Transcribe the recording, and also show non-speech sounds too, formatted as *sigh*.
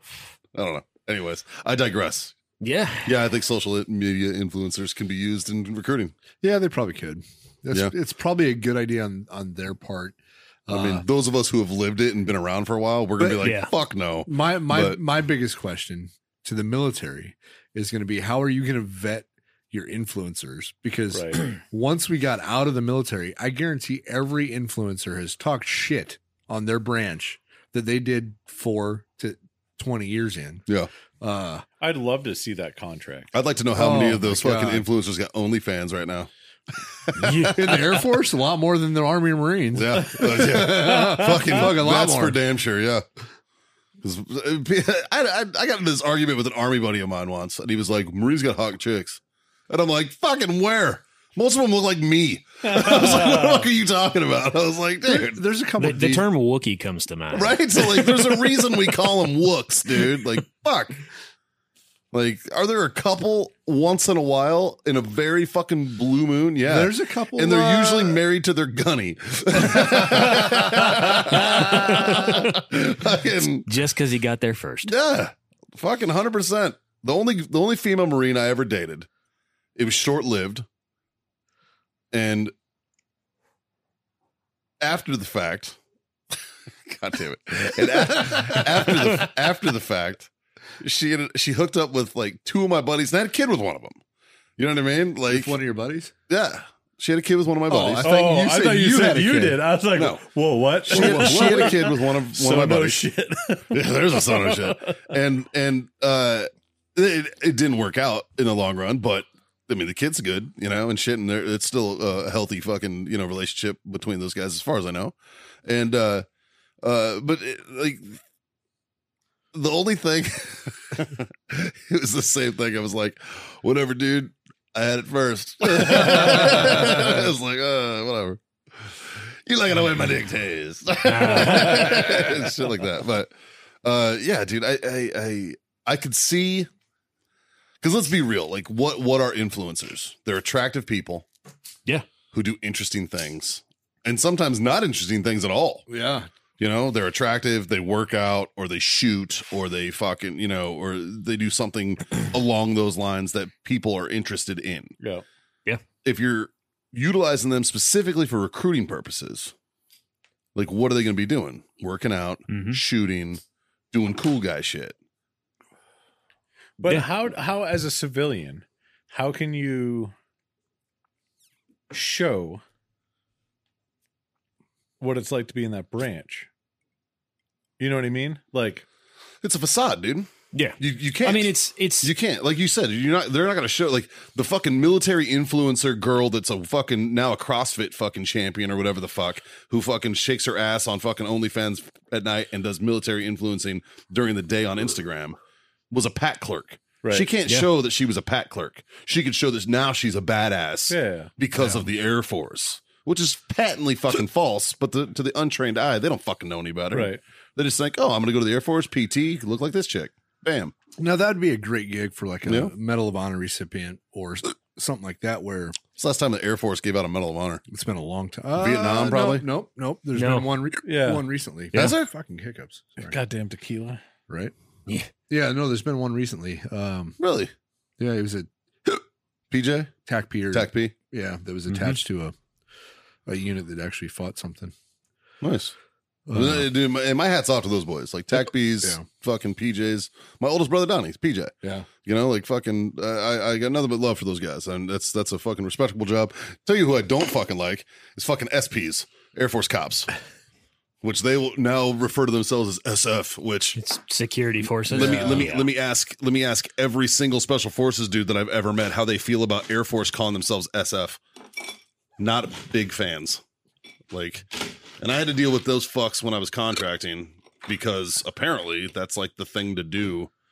don't know. Anyways, I digress. Yeah. Yeah, I think social media influencers can be used in recruiting. Yeah, they probably could. That's, Yeah. It's probably a good idea on, on their part. I Uh, mean, those of us who have lived it and been around for a while, we're gonna be like, Yeah. fuck no. My my But- my biggest question to the military is going to be how are you going to vet your influencers? Because *clears throat* Right. once we got out of the military, I guarantee every influencer has talked shit on their branch that they did four to twenty years in. Yeah. Uh, I'd love to see that contract. I'd like to know how many Oh of those my fucking God. *laughs* influencers got OnlyFans right now. Yeah. In the Air Force, a lot more than the Army and Marines. Yeah. Uh, yeah. fucking, Fucking a lot That's more. for damn sure. Yeah. 'Cause, *laughs* uh, I, I, I got in this argument with an army buddy of mine once, and he was like, Marines got hot chicks. And I'm like, fucking where? Most of them look like me. *laughs* I was like, what the fuck are you talking about? I was like, There- dude. there's a couple. The, of the these- term Wookiee comes to *laughs* mind. Right? So, like, there's a reason we call them looks, dude. Like, fuck. Like, are there a couple once in a while in a very fucking blue moon? Yeah. There's a couple, and they're uh, usually married to their *laughs* gunny. *laughs* fucking Just because he got there first. yeah, fucking hundred percent. The only the only female marine I ever dated, it was short lived, and after the fact, *laughs* God damn it, and a- after the after the fact, she had, she hooked up with like two of my buddies and I had a kid with one of them. You know what I mean? Like, one of your buddies. yeah, she had a kid with one of my buddies. Oh, Oh, I thought you said you had a kid. did. I was like, No. *laughs* whoa, what? she, had, she had a kid with one of one so of my no buddies. shit. *laughs* yeah, there's a son of shit. And and uh it, it didn't work out in the long run, but I mean the kid's good, you know, and shit, and they're- it's still a healthy fucking you know relationship between those guys as far as I know. And uh uh but it, like the only thing *laughs* it was the same thing. I was like, whatever, dude. I had it first. *laughs* I was like, uh, whatever. You like it the way my dick tastes. And *laughs* Shit like that. But uh yeah, dude, I I I, I could see because let's be real, like what what are influencers? They're attractive people Yeah. who do interesting things. And sometimes not interesting things at all. Yeah, You know, they're attractive, they work out, or they shoot, or they fucking, you know, or they do something along those lines that people are interested in. *laughs* Yeah. If you're utilizing them specifically for recruiting purposes, like what are they going to be doing? Working out, Mhm. shooting, doing cool guy shit. But Yeah. how how as a civilian, how can you show what it's like to be in that branch? You know what I mean? Like It's a facade, dude. Yeah. You you can't. I mean, it's it's you can't. Like you said, you're not. They're not going to show like the fucking military influencer girl that's a fucking now a CrossFit fucking champion or whatever the fuck who fucking shakes her ass on fucking OnlyFans at night and does military influencing during the day on Instagram was a pat clerk. Right. She can't Yeah. show that she was a pat clerk. She could show that now she's a badass yeah. because of the Air Force, which is patently fucking false. But the, to the untrained eye, they don't fucking know any better. Right. They just think, oh, I'm going to go to the Air Force PT, look like this chick. Bam. now that'd be a great gig for like a Yeah. Medal of Honor recipient or s- something like that, where It's the last time the Air Force gave out a Medal of Honor. it's been a long time. Vietnam, no, probably? Nope, nope. There's No. been one, re- Yeah. one recently. Yeah. Has there? fucking hiccups? Sorry. Goddamn tequila. Right? Yeah. yeah. No, there's been one recently. Um, Really? yeah, it was a PJ? TAC P or Tac P? Mm-hmm. yeah, that was Mhm. attached to a a unit that actually fought something. Nice. Uh, Dude, my, and my hat's off to those boys. Like Tac P's, Yeah. fucking PJ's. My oldest brother Donnie's PJ. yeah, You know, like fucking, I- I, I got nothing but love for those guys, and that's that's a fucking respectable job. Tell you who I don't fucking like is fucking SPs, Air Force cops, which they will now refer to themselves as SF. Which it's security forces. let me let me let me ask let me ask every single special forces dude that I've ever met how they feel about Air Force calling themselves SF. Not big fans. Like and I had to deal with those fucks when I was contracting because apparently that's like the thing to do